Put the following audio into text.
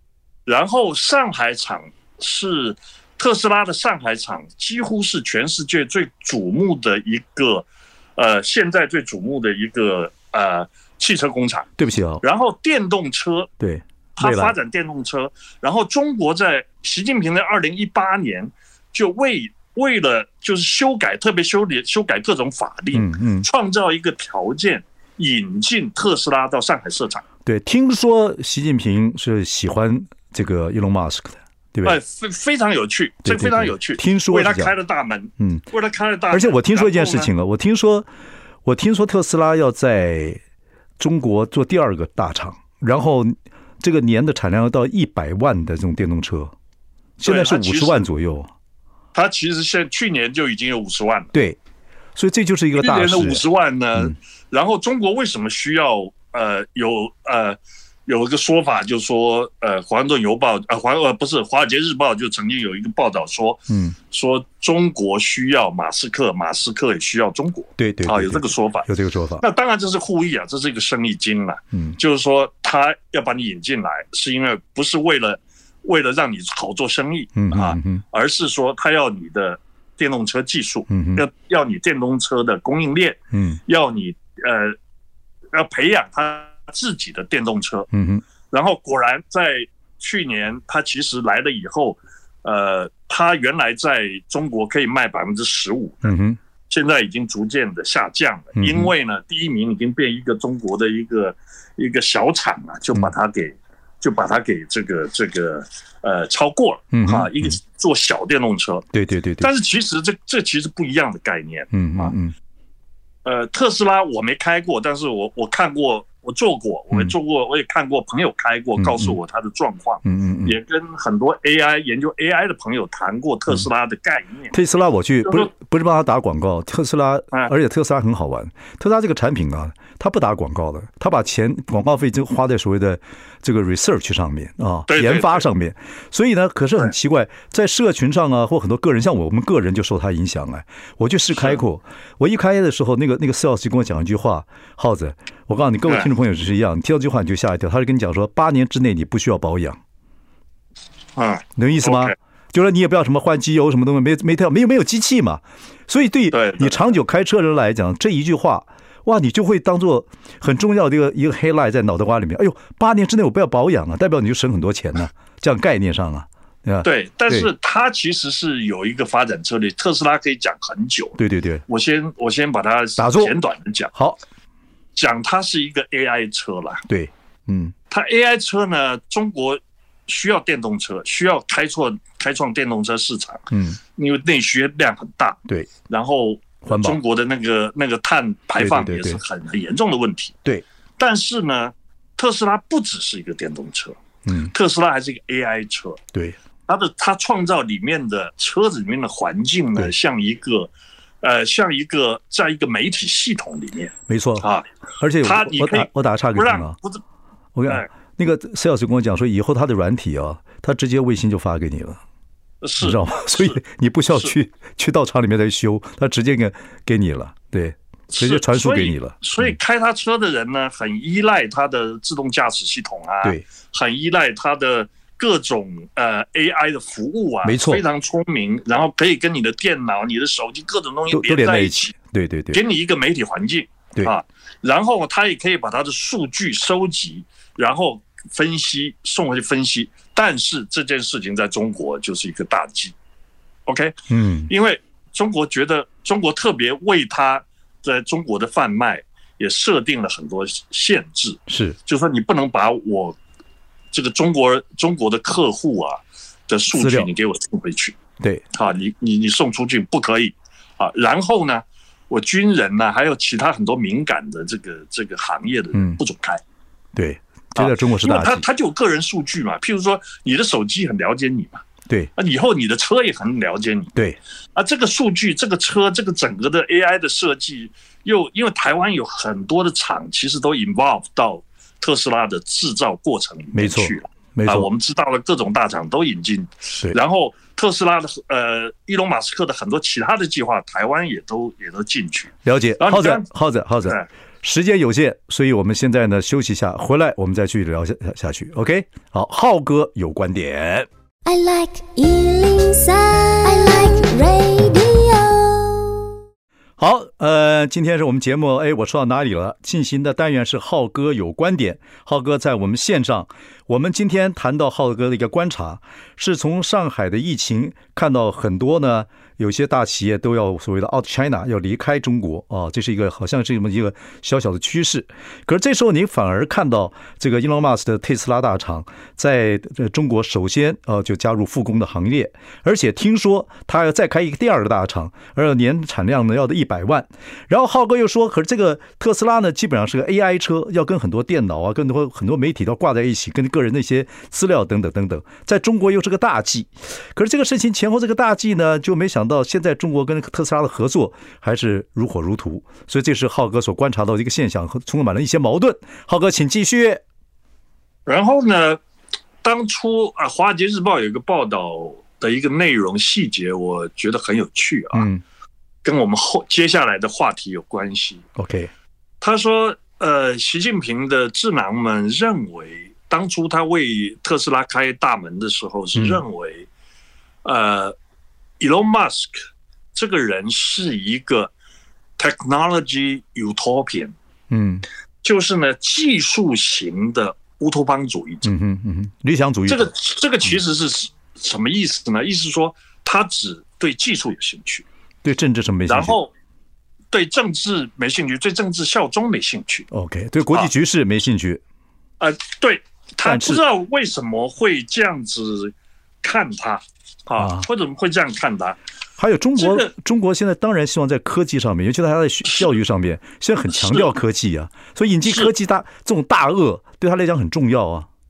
然后上海厂是特斯拉的上海厂，几乎是全世界最瞩目的一个，呃，现在最瞩目的一个呃汽车工厂。对不起啊，然后电动车，对，它未发来，展电动车，然后中国在习近平在二零一八年就为为了就是修改，特别修理修改各种法令，嗯嗯，创造一个条件。引进特斯拉到上海设厂，对，听说习近平是喜欢这个伊隆马斯克的，对不对？哎，非非常有趣，对这对非常对有趣。听说为他是这样开了大门，嗯，为了开了大门，而且我听说一件然后事呢，情啊，我听说，我听说特斯拉要在中国做第二个大厂，然后这个年的产量要到一百万的这种电动车，现在是它五其十实万左右，他其实现去年就已经有五十万了，对，所以这就是一个今大年事的。五十万呢。然后中国为什么需要呃有呃有一个说法，就是说呃《华盛顿邮报》呃华呃不是《华尔街日报》就曾经有一个报道说嗯，说中国需要马斯克，马斯克也需要中国对对，啊，对有这个对说法。有这个说法，那当然这是互益啊，这是一个生意经了、嗯，就是说他要把你引进来，是因为不是为了为了让你好做生意嗯啊，嗯嗯而是说他要你的电动车技术，嗯嗯要要你电动车的供应链，嗯要你呃要培养他自己的电动车。嗯嗯然后果然在去年他其实来了以后，呃，他原来在中国可以卖百分之十五，嗯哼，现在已经逐渐的下降了，嗯哼因为呢，第一名已经变一个中国的一个一个小厂啊，就把它嗯给就把它给这个这个呃超过了嗯哼啊，一个做小电动车，对对对对，但是其实这这其实不一样的概念。嗯嗯嗯呃，特斯拉我没开过，但是我我看过，我坐过，我也坐过，我也看过朋友开过嗯，告诉我它的状况，嗯嗯嗯。也跟很多 AI 研究 AI 的朋友谈过特斯拉的概念。特斯拉，我去就不是是不是帮他打广告，特斯拉，哎而且特斯拉很好玩。特斯拉这个产品啊，它不打广告的，它把钱广告费就花在所谓的 这个 research 上面啊，对对研发上面。所以呢，可是很奇怪，在社群上啊，或很多个人，像我们个人就受它影响哎。我去试开过，我一开的时候，那个那个 sales 就跟我讲一句话，耗子，我告诉你，各位哎听众朋友是一样，你听到这句话你就吓一跳，他就跟你讲说，八年之内你不需要保养。嗯，能意思吗 OK？就说你也不要什么换机油什么东西，没没跳，没有没有机器嘛。所以对对对你长久开车人来讲，这一句话，哇，你就会当做很重要的一个一个黑 line 在脑袋瓜里面。哎呦，八年之内我不要保养啊，代表你就省很多钱呢、这样概念上啊，对吧？对，但是它其实是有一个发展策略，特斯拉可以讲很久。对对对，我先我先把它打住简短的讲，好，讲它是一个 AI 车啦。对，嗯它 AI 车呢，中国需要电动车，需要开创开创电动车市场，嗯，因为内需量很大。对然后环保中国的那个那个碳排放对对也对对是很很严重的问题。对，但是呢，特斯拉不只是一个电动车，嗯，特斯拉还是一个 AI 车，对，它的它创造里面的车子里面的环境呢，对像一个呃，像一个在一个媒体系统里面没错。啊，而且我他你我可以打我打个哦岔给不你让啊，不是我跟你哎讲那个 sales 跟我讲说，以后他的软体啊，他直接卫星就发给你了。是你知道吗？ 所以你不需要去去到厂里面再修，他直接给给你了，对，直接是传输所以给你了。所以开他车的人呢，很依赖他的自动驾驶系统啊，，对，很依赖他的各种呃 AI 的服务啊，没错非常聪明，然后可以跟你的电脑、你的手机各种东西都都连啊在在一一起起，，对对给对你一个媒体环境，对啊，然后他也可以把他的数据收集，然后分析送回去分析。但是这件事情在中国就是一个大忌，OK？嗯，因为中国觉得中国特别为他在中国的贩卖也设定了很多限制，是就是说你不能把我这个中国中国的客户啊的数资据料你给我送回去，对，啊，你你你送出去不可以啊。然后呢，我军人呢、还有其他很多敏感的这个这个行业的嗯人不准开，对，这在中国是啊因为大他忌，他就有个人数据嘛，譬如说你的手机很了解你嘛，对啊，以后你的车也很了解你对啊，这个数据、这个车、这个整个的 AI 的设计，又因为台湾有很多的厂其实都 involve 到特斯拉的制造过程里没面错去了。没啊，我错，们知道了各种大厂都引进对，然后特斯拉的呃，伊隆马斯克的很多其他的计划，台湾也都也都进去。了解。然后浩你仔刚，浩仔，浩仔，哎时间有限，所以我们现在呢休息一下，回来我们再继续聊下下去。OK，好，浩哥有观点。 I like Ealing Sound. I like radio. 好，呃，今天是我们节目，哎，我说到哪里了？进行的单元是浩哥有观点。浩哥在我们线上，我们今天谈到浩哥的一个观察，是从上海的疫情看到很多呢，有些大企业都要所谓的 out China，要离开中国啊，这是一个好像是这么一个小小的趋势。可是这时候您反而看到这个 Elon Musk 的特斯拉大厂在呃中国首先呃就加入复工的行列，而且听说他要再开一个第二个大厂，而年产量呢要到一百万。然后浩哥又说，可是这个特斯拉呢，基本上是个 AI 车，要跟很多电脑啊，跟很多很多媒体都要挂在一起，跟个人的一些资料等等等等，在中国又是个大忌。可是这个事情前后这个大忌呢，就没想到现在中国跟特斯拉的合作还是如火如荼，所以这是浩哥所观察到的一个现象，和充满了一些矛盾。浩哥，请继续。然后呢，当初啊，《华尔街日报》有一个报道的一个内容细节，我觉得很有趣啊，嗯跟我们后接下来的话题有关系。 ，OK，他说，呃，习近平的智囊们认为，当初他为特斯拉开大门的时候，是嗯认为，呃，Elon Musk 这个人是一个 technology utopian，嗯就是呢技术型的乌托邦主义者。嗯哼嗯哼，理想主义这者个这个其实是什么意思呢？意思说他只对技术有兴趣，对政治什么没兴趣？然后对政治没兴趣，对政治效忠没兴趣。 OK，对啊国际局势没兴趣。呃，对他但是不知道为什么会这样子看他啊啊，为什么会这样看他？还有中国这个，中国现在当然希望在科技上面，尤其他在学教育上面，现在很强调科技啊，所以引进是科技大这种大鳄对他来讲很重要啊。